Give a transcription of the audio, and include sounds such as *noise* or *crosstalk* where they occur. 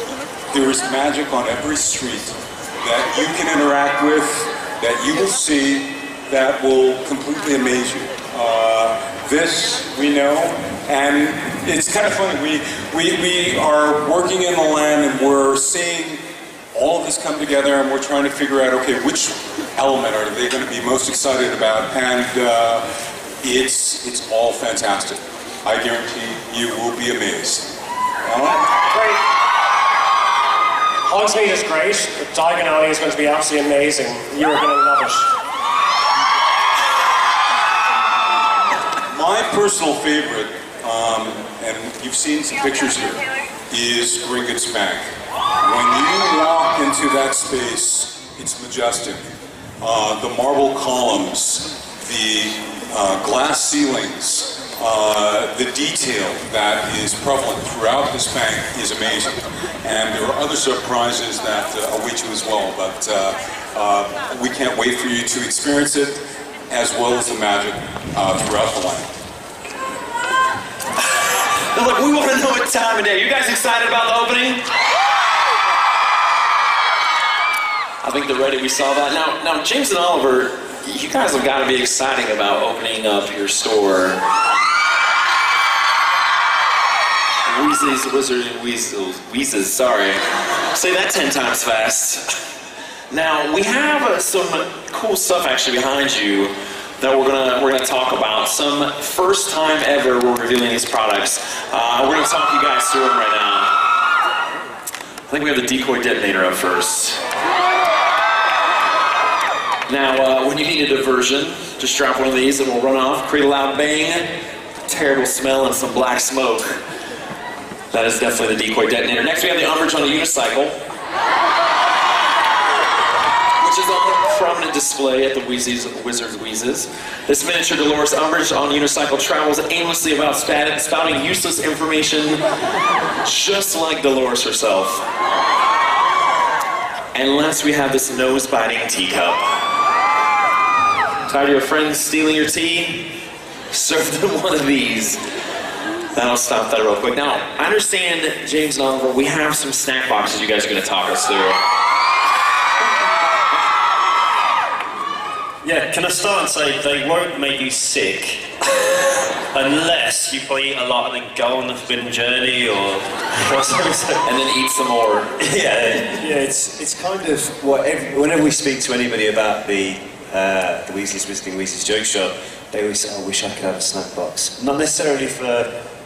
there is magic on every street that you can interact with, that you will see, that will completely amaze you. Uh, this we know, and it's kind of funny. We, we, we are working in the land and we're seeing all of this come together and we're trying to figure out, okay, which element are they going to be most excited about? And uh, it's, it's all fantastic. I guarantee you will be amazed. All right? Hogsmeade is great, but Diagon Alley is going to be absolutely amazing. You're going to love it. My personal favorite, um, and you've seen some pictures here, is Gringotts Bank. When you walk into that space, it's majestic. Uh, the marble columns, the uh, glass ceilings, uh, the detail that is prevalent throughout this bank is amazing. And there are other surprises that uh, await you as well, but uh, uh, we can't wait for you to experience it as well as the magic throughout the land. We want to know what time of day. You guys excited about the opening? I think they're ready. We saw that. Now, now, James and Oliver, you guys have got to be excited about opening up your store. Weasley's Wizard and Weasels. Wheezes, sorry. Say that ten times fast. Now, we have uh, some cool stuff actually behind you that we're gonna we're gonna talk about. Some first time ever we're revealing these products. Uh, we're gonna talk you guys through them right now. I think we have the decoy detonator up first. Now, uh, when you need a diversion, just strap one of these and we'll run off, create a loud bang, terrible smell, and some black smoke. That is definitely the decoy detonator. Next, we have the Umbridge on the unicycle. Which is on prominent display at the Wheezy's, Wizard's Wheezes. This miniature Dolores Umbridge on unicycle travels aimlessly about spouting useless information, just like Dolores herself. And last, we have this nose-biting teacup. Tired of your friends stealing your tea? Serve them *laughs* one of these. That'll stop that real quick. Now, I understand, James and Oliver, we have some snack boxes you guys are going to talk us through. Yeah, can I start and say they won't make you sick *laughs* unless you probably eat a lot and then go on the forbidden journey or, *laughs* or something. And then eat some more. *laughs* yeah. Yeah, it's it's kind of what every, whenever we speak to anybody about the uh, the Weasley's visiting Weasley's joke shop, they always say, "I wish I could have a snack box." Not necessarily for